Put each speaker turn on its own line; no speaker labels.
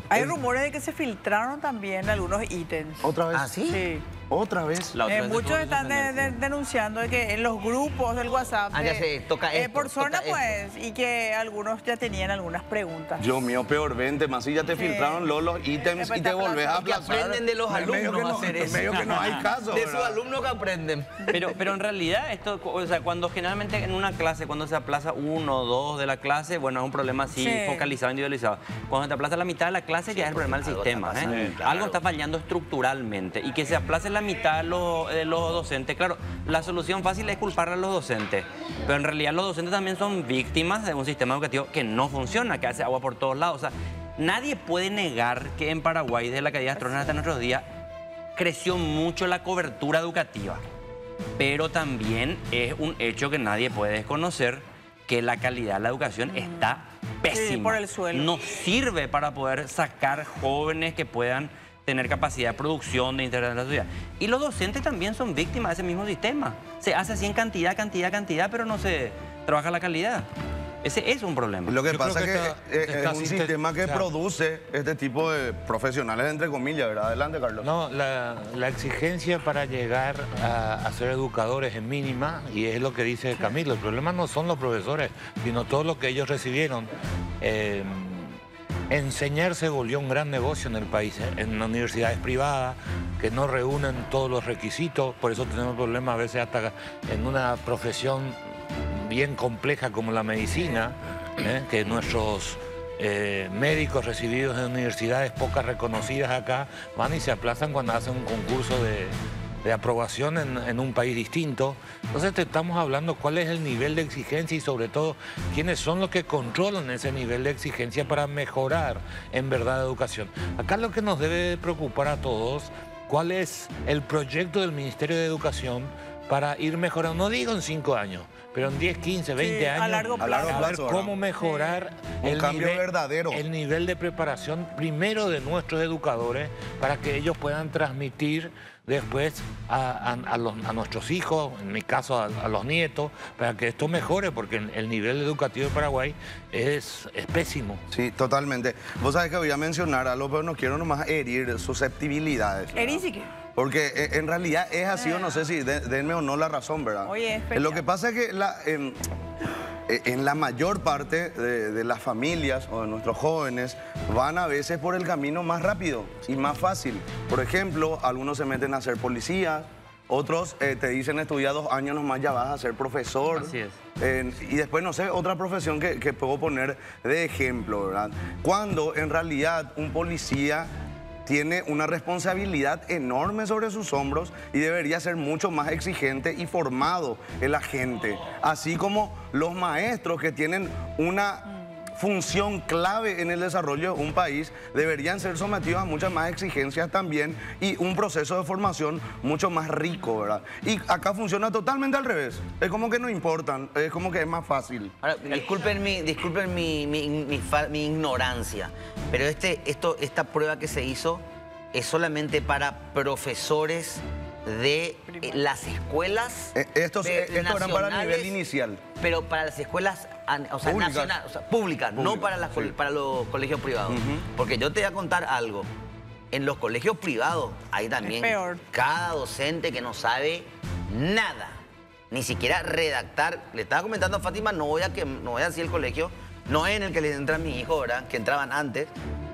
Hay rumores de que se filtraron también algunos ítems.
¿Otra vez?
¿Ah, sí?
Sí.
¿Otra vez?
La otra
Eh,
vez
muchos están de- de- denunciando de que en los grupos del WhatsApp.
Ah, ya sé, toca
eh,
esto,
por zona,
toca
pues, y que algunos ya tenían algunas preguntas.
Dios mío, peor, vente, más si ya te
Sí.
filtraron los, los ítems y te volvés a
Que
aplazar.
aprenden de los
Medio que
alumnos a
no-
hacer eso.
Medio que no hay caso,
De sus alumnos que aprenden.
Pero, pero en realidad esto, o sea, cuando generalmente en una clase, cuando se aplaza uno o dos de la clase, bueno, es un problema así
Sí.
focalizado, individualizado. Cuando se aplaza la mitad de la clase ya es el problema del sistema. ¿eh? Algo está fallando estructuralmente. Y que se aplace la mitad los, de los docentes, claro, la solución fácil es culpar a los docentes. Pero en realidad los docentes también son víctimas de un sistema educativo que no funciona, que hace agua por todos lados. O sea, nadie puede negar que en Paraguay, desde la caída de Astrones hasta nuestros días, creció mucho la cobertura educativa. Pero también es un hecho que nadie puede desconocer que la calidad de la educación está pésima.
por el suelo.
No sirve para poder sacar jóvenes que puedan tener capacidad de producción, de integrar en la sociedad. Y los docentes también son víctimas de ese mismo sistema. Se hace así en cantidad, cantidad, cantidad, pero no se trabaja la calidad. Ese es un problema.
Lo que
Yo
pasa es
creo
que,
que
eh, es un sistema que
claro.
produce este tipo de profesionales, entre comillas, ¿verdad? Adelante, Carlos.
No, la, la exigencia para llegar a, a ser educadores es mínima y es lo que dice Camilo. El problema no son los profesores, sino todo lo que ellos recibieron. Eh, enseñar se volvió un gran negocio en el país, ¿eh? en universidades privadas que no reúnen todos los requisitos, por eso tenemos problemas a veces hasta en una profesión bien compleja como la medicina, ¿eh? que nuestros eh, médicos recibidos en universidades pocas reconocidas acá van y se aplazan cuando hacen un concurso de, de aprobación en, en un país distinto. Entonces te estamos hablando cuál es el nivel de exigencia y sobre todo quiénes son los que controlan ese nivel de exigencia para mejorar en verdad la educación. Acá lo que nos debe preocupar a todos, cuál es el proyecto del Ministerio de Educación para ir mejorando. No digo en cinco años, pero en 10, 15, 20
Sí, a
años.
largo
A largo
a ver
plazo,
cómo mejorar
Un cambio
nivel,
verdadero.
el nivel de preparación primero de nuestros educadores para que ellos puedan transmitir después a, a- a los- a nuestros hijos, en mi caso a, a los nietos, para que esto mejore, porque el, el nivel educativo de Paraguay es, es pésimo.
Sí, totalmente. Vos sabés que voy a mencionar algo, pero no quiero nomás herir susceptibilidades.
Eri, sí que.
Porque eh, en realidad es así o no sé si de- denme o no la razón, ¿verdad?
Oye, es
Eh, Lo que pasa es que la, en, eh, en la mayor parte de, de las familias o de nuestros jóvenes van a veces por el camino más rápido y más fácil. Por ejemplo, algunos se meten a ser policías, otros eh, te dicen estudiar dos años nomás ya vas a ser profesor.
Así es.
Y después, no sé, otra profesión que, que puedo poner de ejemplo, ¿verdad? Cuando en realidad un policía tiene una responsabilidad enorme sobre sus hombros y debería ser mucho más exigente y formado el agente. Así como los maestros que tienen una función clave en el desarrollo de un país deberían ser sometidos a muchas más exigencias también y un proceso de formación mucho más rico, ¿verdad? Y acá funciona totalmente al revés. Es como que no importan, es como que es más fácil.
Ahora, disculpen mi, mi, mi ignorancia, pero este, esto, esta prueba que se hizo es solamente para profesores de eh, las escuelas
Eh, estos- eh, estos eran para nivel inicial.
Pero para las escuelas o sea,
Públicas.
nacional- o sea, públicas, no para, las,
sí.
para los colegios privados. Porque yo te voy a contar algo. En los colegios privados hay también
peor.
cada docente que no sabe nada. Ni siquiera redactar. Le estaba comentando a Fátima, no voy a, que, no voy a decir el colegio, no es en el que le entra mi hijo, ¿verdad? Que entraban antes,